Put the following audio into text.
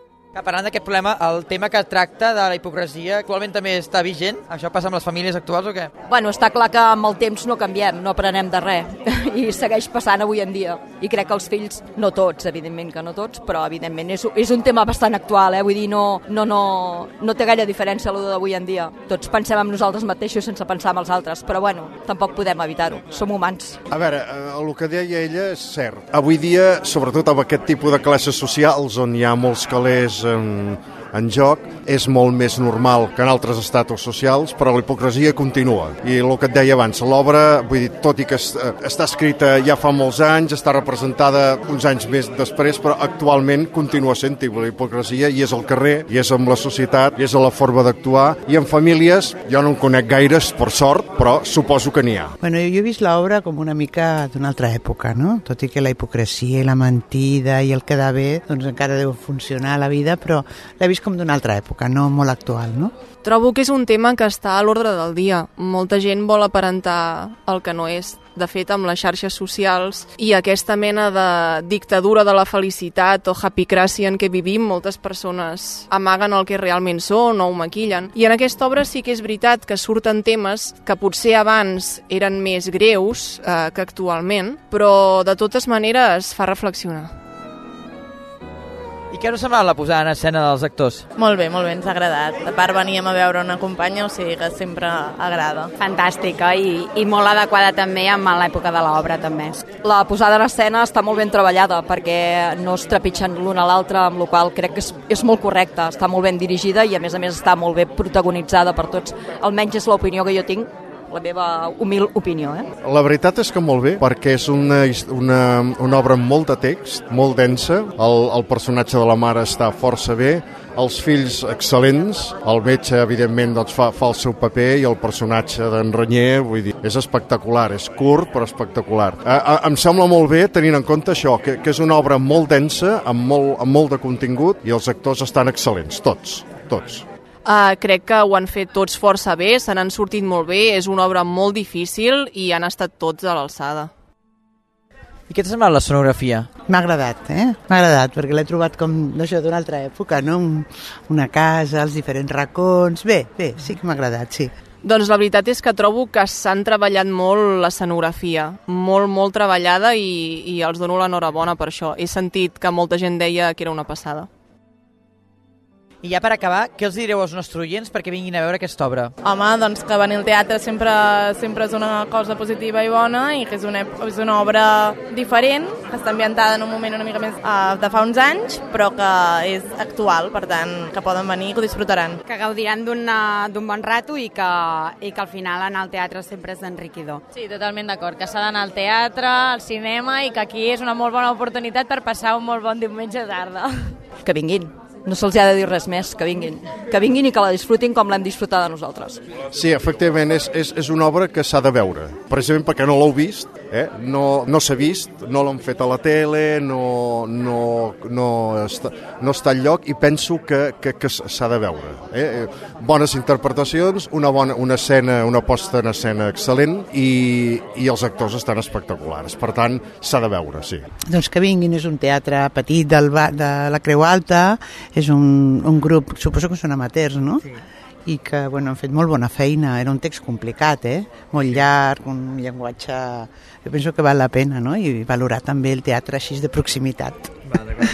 Que parlant d'aquest problema, el tema que tracta de la hipocresia actualment també està vigent? Això passa amb les famílies actuals o què? Bueno, està clar que amb el temps no canviem, no aprenem de res i segueix passant avui en dia. I crec que els fills, no tots, evidentment que no tots, però evidentment és, és un tema bastant actual, eh? vull dir, no, no, no, no té gaire diferència el d'avui en dia. Tots pensem en nosaltres mateixos sense pensar en els altres, però bueno, tampoc podem evitar-ho, som humans. A veure, eh, el que deia ella és cert. Avui dia, sobretot amb aquest tipus de classes socials on hi ha molts calés en, en joc és molt més normal que en altres estatus socials, però la hipocresia continua. I el que et deia abans, l'obra, vull dir, tot i que està escrita ja fa molts anys, està representada uns anys més després, però actualment continua sent la hipocresia i és al carrer, i és amb la societat, i és a la forma d'actuar, i en famílies, jo no en conec gaires, per sort, però suposo que n'hi ha. Bueno, jo he vist l'obra com una mica d'una altra època, no? Tot i que la hipocresia i la mentida i el quedar bé, doncs encara deu funcionar a la vida, però l'he vist com d'una altra època, no molt actual, no? Trobo que és un tema que està a l'ordre del dia. Molta gent vol aparentar el que no és. De fet, amb les xarxes socials i aquesta mena de dictadura de la felicitat o happycracy en què vivim, moltes persones amaguen el que realment són o ho maquillen. I en aquesta obra sí que és veritat que surten temes que potser abans eren més greus eh, que actualment, però de totes maneres fa reflexionar. I què us ha semblat la posada en escena dels actors? Molt bé, molt bé, ens ha agradat. A part veníem a veure una companya, o sigui que sempre agrada. Fantàstica i, i molt adequada també amb l'època de l'obra també. La posada en escena està molt ben treballada perquè no es trepitgen l'un a l'altre, amb la qual crec que és, és molt correcta, està molt ben dirigida i a més a més està molt bé protagonitzada per tots. Almenys és l'opinió que jo tinc la meva humil opinió. Eh? La veritat és que molt bé, perquè és una, una, una obra amb molt de text, molt densa, el, el personatge de la mare està força bé, els fills excel·lents, el metge evidentment doncs, fa, fa el seu paper i el personatge d'en Renyer, vull dir, és espectacular, és curt però espectacular. A, a, em sembla molt bé tenint en compte això, que, que és una obra molt densa, amb molt, amb molt de contingut i els actors estan excel·lents, tots, tots. Uh, crec que ho han fet tots força bé, se n'han sortit molt bé, és una obra molt difícil i han estat tots a l'alçada. I què t'ha semblat la sonografia? M'ha agradat, eh? M'ha agradat, perquè l'he trobat com d'això d'una altra època, no? Una casa, els diferents racons... Bé, bé, sí que m'ha agradat, sí. Doncs la veritat és que trobo que s'han treballat molt l'escenografia, molt, molt treballada i, i els dono l'enhorabona per això. He sentit que molta gent deia que era una passada. I ja per acabar, què els direu als nostres oients perquè vinguin a veure aquesta obra? Home, doncs que venir al teatre sempre, sempre és una cosa positiva i bona i que és una, és una obra diferent, que està ambientada en un moment una mica més uh, de fa uns anys, però que és actual, per tant, que poden venir i que ho disfrutaran. Que gaudiran d'un bon rato i que, i que al final anar al teatre sempre és enriquidor. Sí, totalment d'acord, que s'ha d'anar al teatre, al cinema i que aquí és una molt bona oportunitat per passar un molt bon diumenge tarda. Que vinguin no se'ls ha de dir res més, que vinguin. Que vinguin i que la disfrutin com l'hem disfrutat nosaltres. Sí, efectivament, és, és, és una obra que s'ha de veure, precisament perquè no l'heu vist, eh? no, no s'ha vist, no l'han fet a la tele, no, no, no, està, no està al lloc i penso que, que, que s'ha de veure. Eh? Bones interpretacions, una, bona, una escena, una posta en escena excel·lent i, i els actors estan espectaculars. Per tant, s'ha de veure, sí. Doncs que vinguin, és un teatre petit del, de la Creu Alta, és un, un grup, suposo que són amateurs, no? Sí i que bueno, han fet molt bona feina. Era un text complicat, eh? molt llarg, un llenguatge... Jo penso que val la pena, no? I valorar també el teatre així de proximitat.